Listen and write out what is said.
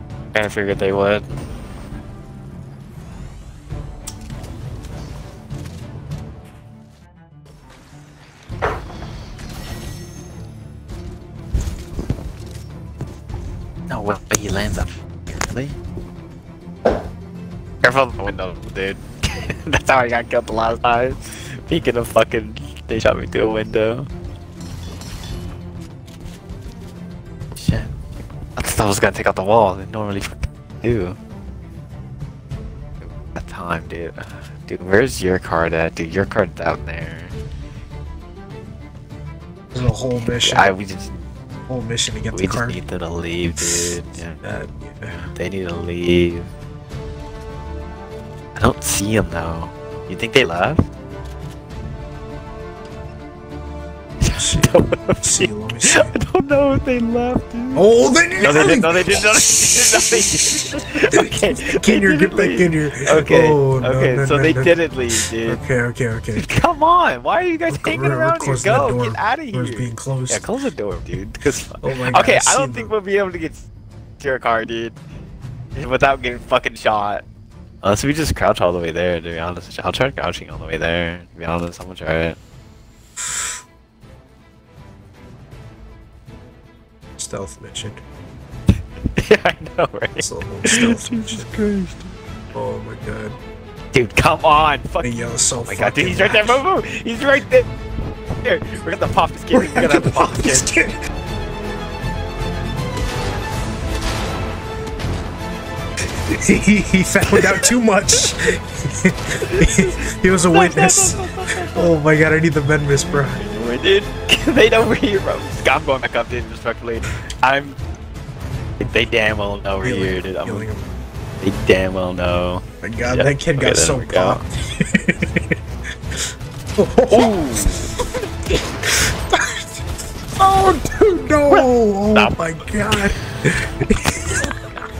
Kinda figured they would. No way but he lands up. Really? Careful the window, dude. That's how I got killed the last time. Peeking a fucking. They shot me through a window. I was gonna take out the wall. They normally do. That time, dude. Dude, where's your card at? Dude, your card's down there. There's a whole mission. I we just whole mission to get we the just card. need them to leave, dude. Yeah. Uh, yeah. They need to leave. I don't see them though. You think they left? See, I don't see, see- let me see. I don't know if they left, dude. Oh, they did. No, they didn't. No, they didn't. No, they didn't. No, they didn't. Okay, Get in here, they get back leave. in here. Okay. Oh, no, okay. no, so no, they no. didn't leave, dude. Okay, okay, okay. Come on. Why are you guys We're- hanging we're- we're around here? Go. door. Get out of Door's here. being closed. Yeah, close the door, dude. Because Oh my god. okay, I see don't think them. we'll be able to get to your car, dude, without getting fucking shot. Unless we just crouch all the way there, to be honest. I'll try crouching all the way there. To be honest, I'm gonna try it. Stealth mission. yeah, I know, right? It's a little stealth Jesus mission. Christ. Oh my god. Dude, come on! Fuck The you. yell's so Oh my god, dude, he's right there! Move, move! He's right there! Here, we're gonna pop this kid. We're gonna have to pop this kid. he, he found out too much. he was a witness. Oh my god, I need the Med-Mist, bro dude. they know we're from. I'm going back up, dude, respectfully. I'm... They damn well know we're here, dude. I'm... They damn well know. My god, that kid okay, got so go. oh. oh, dude, no! Oh Stop. my god.